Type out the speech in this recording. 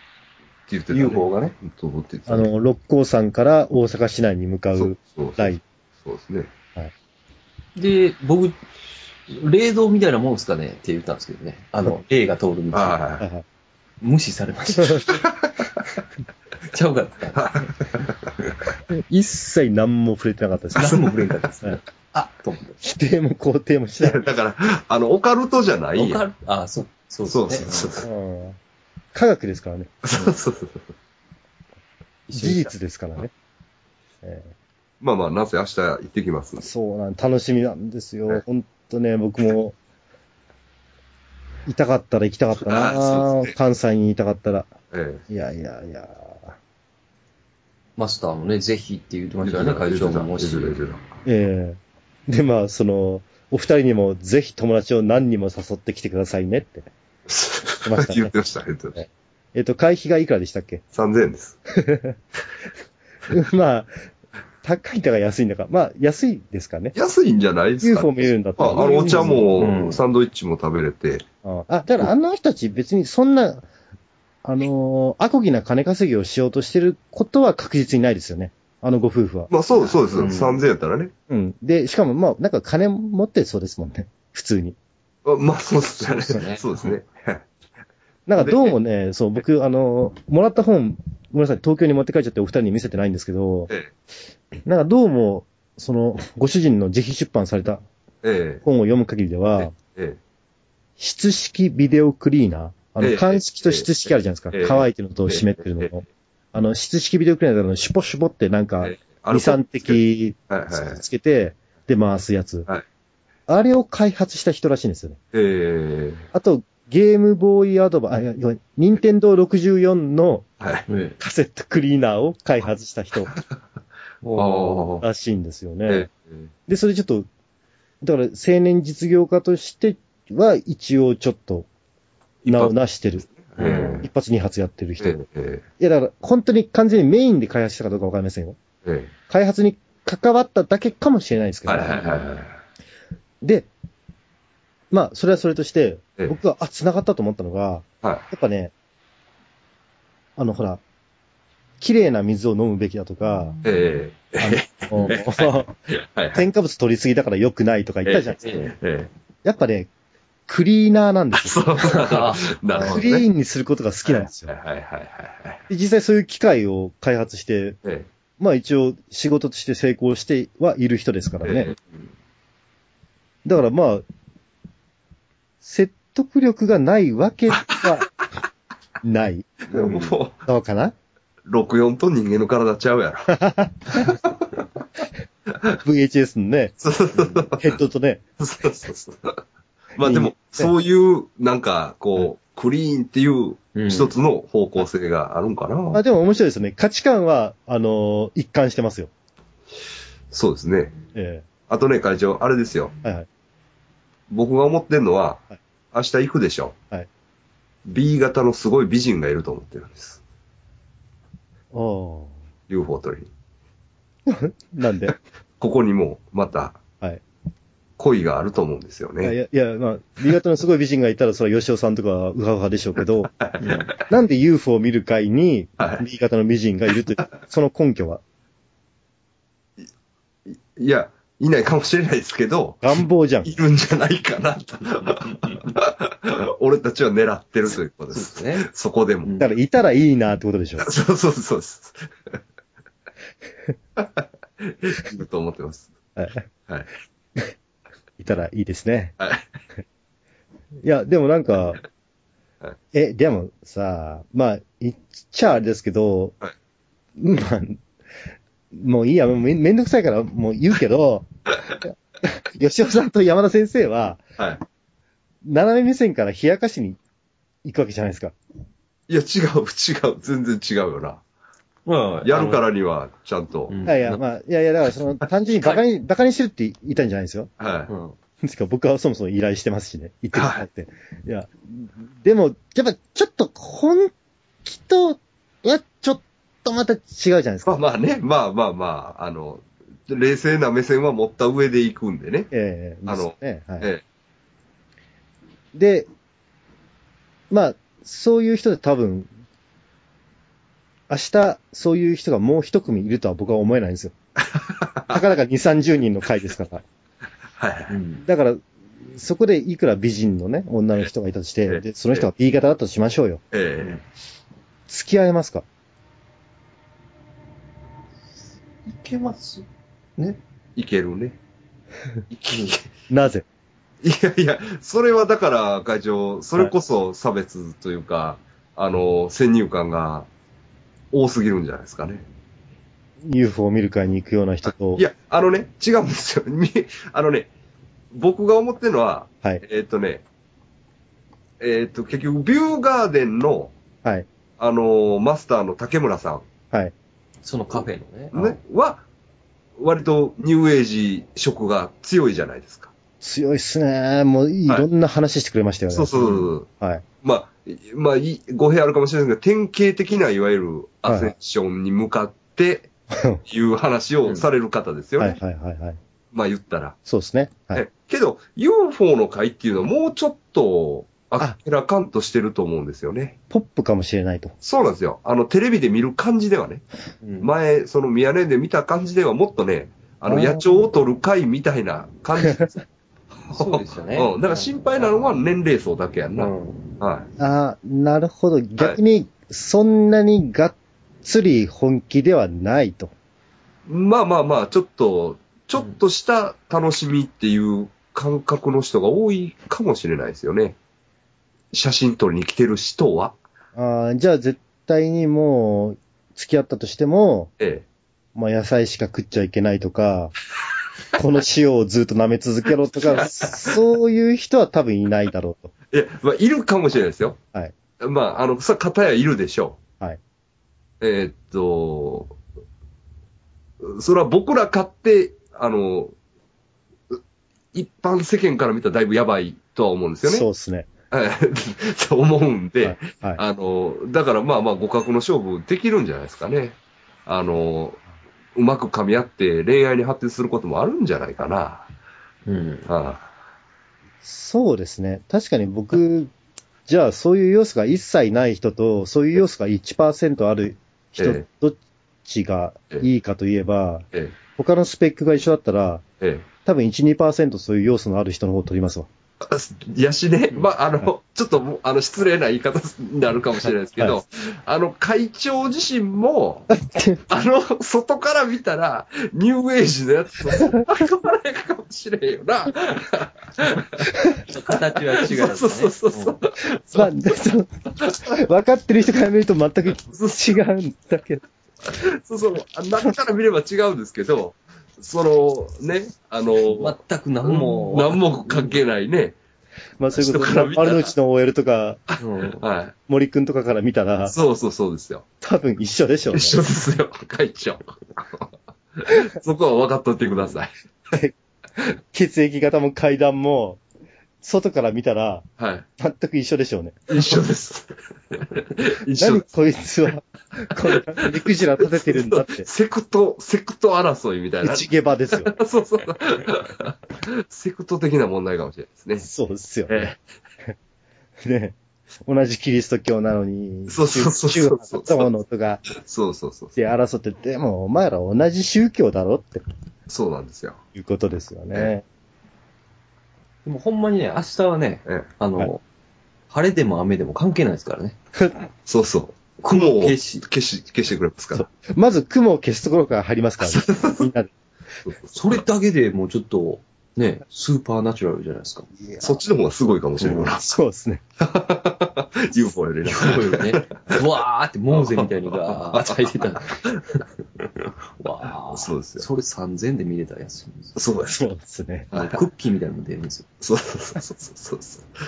て言ってた、ね。 UFO がね。と思ってたあの、六甲山から大阪市内に向かそううそうそラうイン。そうですね。で、僕、霊道みたいなもんですかねって言ったんですけどね。あの、霊が通るみたいな。はいはい。無視されました。ちゃうかった。 一切何も触れてなかったです。何も触れんかったですね。あ、と思って。否定も肯定もしない。だから、あの、オカルトじゃないんわかや。るあ、そう、そうそうですそうね。そう。うん科学ですからね。そうそうそう。事実ですからね。えまあまあ、なぜ明日行ってきますー。そうなん、楽しみなんですはよい。ほんとね、僕も、痛かったら行きたかっあたーそうなですね関西にいたかったら。えいやいやいや。マスターもね、ぜひって言ってえ。ましたよね、会長ももし。いるいるええで、まあ、その、お二人にも、ぜひ友達を何人も誘ってきてくださいねって。まし たね言ってました、言ってましえっ、と、会費がいくらでしたっけた。3000円です。 まあ、高いんだか安いんだか。まあ、安いですかね。安いんじゃないですか、 UFO 見れるんだったあらあの、お茶うも、んサンドイッチも食べれて、ああ、だからあの人たち別にそんな、あのーアコギな金稼ぎをしようとしてることは確実にないですよね。あのご夫婦は。まあそう、そうです。うん3000円やったらね。うん。で、しかもまあ、なんか金持ってそうですもんね。普通に。あまあそうですね。そうですねそうですね。はいなんかどうもね、そう、僕、あのーもらった本、ごめんなさい、東京に持って帰っちゃってお二人に見せてないんですけど、えなんかどうも、その、ご主人の自費出版されたえ。え本を読む限りでは、え。え湿式ビデオクリーナー。あええの、乾式と湿式あるじゃないですかえええ。え乾いてるのと湿ってるえのえと。あの、湿式ビデオクリーナーのシュポシュポってなんえ。かえ、えあの二三。滴はいはい。つけて、で回すやつはい。あれを開発した人らしいんですよね。ええ。あと、ゲームボーイアドバン、あ、いや、ごめん任天堂64のはい。ええカセットクリーナーを開発した人おらしいんですよえね。ええで、それちょっと、だから青年実業家としては一応ちょっと名を成してる。ええ一発二発やってる人。いええ。や、だから本当に完全にメインで開発したかどうかわかりませんよ。ええ。開発に関わっただけかもしれないですけど。はいはいはいはい。で、まあ、それはそれとしてええ、僕は、あ、繋がったと思ったのが、はやっぱね、あの、ほら、綺麗な水を飲むべきだとか、えあのえ。はいはい。 添加物取りすぎだから良くないとか言ったじゃないですか。ええ。やっぱね、クリーナーなんですそう。よ。なるほどクね。リーンにすることが好きなんですよ。はいはいはいはい。で実際そういう機械を開発して、えまあ一応仕事として成功してはいる人ですからえ。ね。だからまあ、説得力がないわけはない。でももどうかなう、64と人間の体ちゃうやろ。 ?VHS のね、そうそうそうヘッドとね、そうそうそう。まあでも、そういう、なんか、こう、クリーンっていううん一つの方向性があるんかな。まあでも面白いですよね。価値観は、あのー一貫してますよ。そうですね。えあとね、会長、あれですよ。えはいはい。僕が思ってんのははい、明日行くでしょ。はい。 B 型のすごい美人がいると思ってるんです。お UFO 取りに。なんで、ここにも、また、はい。恋があると思うんですよいや、いね。や、いやまあ、B 型のすごい美人がいたら、それは吉尾さんとかはウハウハでしょうけ ど、なんで UFO を見る会には、 B 型の美人がいるという、その根拠は、いや、いないかもしれないですけど、願望じゃん。いるんじゃないかな と。俺たちは狙ってるということで。そうですすね。そこでも。だから、いたらいいなってことでしょ。そうそうそうです。 いると思ってます。はいはい。いたらいいですね。はい。いや、でもなんか はい、え、でもさ、まあ、言っちゃあれですけど、はいまあ、もういいや、もうめめんどくさいからもう言うけど、 吉尾さんと山田先生は、はい。斜め目線から冷やかしに行くわけじゃないですか。いや、違う、違う。全然違うよな。まあやるからには、ちゃんと。うんいやいや、まあ、いやいや、だからその、単純にバカに、バカにしてるって言いたいんじゃないんですよ。はうんですか僕はそもそも依頼してますしね。言ってくださいって。い、や、でも、やっぱちょっと本気とはちょっとまた違うじゃないですまか。あまあね、まあまあまあ、あの、冷静な目線は持った上で行くんでね。ええあのですね、はい。えで、まあ、そういう人で多分、明日、そういう人がもう一組いるとは僕は思えないんで すよ。たかだか2、30人の会ですから。えはい。うん。だから、そこでいくら美人のね、女の人がいたとしえて、えでその人が B 型だとしましょうよ。え付き合えますかいけますね。えいけるね。いけいなぜやいや、それはだから、会長、それこそ差別というか、あの、先入観が多すぎるんじゃないですかね。 ?UFO を見る会に行くような人とい、や、あのね、違うんですよ。 みあのね、僕が思ってるのは、はい、えーっ、とね、えーっ、と、結局、ビューガーデンの、はい、あのーマスターの竹村さはい。そのカフェのね。ん、ね、は、割とニューエイジ色が強いじゃないですか。強いっすね。もういはいろんな話してくれましたよね。そうそうそうそう。はい。まあ、いまあ、いい語弊あるかもしれないですけど、典型的ないわゆるアセッションに向かって、いう話をされる方ですよはね。い、はい、はい、はい。まあ言ったら。そうですね。はい。えけど、UFO の回っていうのはもうちょっと、あっけらかんとしてると思うんですよね。ポップかもしれないと。そうなんですよ。あの、テレビで見る感じではね。うん前、そのミヤネ屋で見た感じではもっとね、あの、あー野鳥を取る会みたいな感じです。 そうですよねうん。だから心配なのは年齢層だけやんうな。ん。はああ、なるほど。逆に、そんなにがっつり本気ではないと。い。まあまあまあ、ちょっと、ちょっとした楽しみっていう感覚の人が多いかもしれないですよね。写真撮りに来てる人は。ああ、じゃあ絶対にもう、付き合ったとしても、えまあ野菜しか食っちゃいけない とか、この塩をずっと舐め続けろとか、そういう人は多分いないだろうと。え。いや、まあ、いるかもしれないですよ。はい。まあ、あの、さ、方やいるでしょう。はい。えーっと、それは僕ら買って、あの、う一般世間から見たらだいぶやばいとは思うんですよね。そうですね。はい そう思うんで、はい。はいあの、だからまあまあ互角の勝負できるんじゃないですかね。あの、うまく噛み合って恋愛に発展することもあるんじゃないかな。うん。はそうですね。確かに僕、じゃあそういう要素が一切ない人と、そういう要素が1%ある人、ええどっちがいいかといえば、いえ他のスペックが一緒だったら、え、ええ。多分1、2%そういう要素のある人の方を取りますわ。あすいやしね、まあ、あの、ちょっともう、あの、失礼な言い方になるかもしれないですけど、はいあの、会長自身も、あの、外から見たら、ニューエイジのやつとそんな変わらないかもしれんよな。ちょっと形は違う、ね。そうそうそう そう。まあ、 そう分かってる人から見ると全く違うんだけど。そうそう。あ中から見れば違うんですけど、その、ね、あの、うん全く何も。何も関係ないね。まあそういうこ人とからで、見たら丸の内の OL とか、うん。は森くんとかから見たい。 ら、そうそうそうですよ。多分一緒でしょうね一。緒ですよ、会長。そこは分かっといてください。血液型も階段も、外から見たら、はい。全く一緒でしょうね。一緒です。 一緒何です。こいつは、 この目くじら立ててるんだって。セクト、セクト争いみたいな。内ゲバですよ。 そうそう。セクト的な問題かもしれないですそうですよね。。えね。同じキリスト教なのに、そうそうそう宗そう派だったものとかえそうそうそう。で争って、でもお前ら同じ宗教だろってそうなんですよ。いうことですよね。でもほんまにね、明日はね、ええあの、はい晴れでも雨でも関係ないですからね。そうそう。雲を消消しし、消し、消してくれますから。 まず雲を消すところから入りますから ね。みんなで。そうそうそそれだけでもうちょっと、ね、スーパーナチュラルじゃないですか。うそっちの方がすごいかもしれないな。そうですね。 UFO よりな。すごい よね。うわーってモーゼみたいにガーッて入 ってた。わー。そうですよそれ3000で見れたやつなんですよ。そうです。そうですね。あのクッキーみたいなのも出るんですよ。そうそうそうそうそう。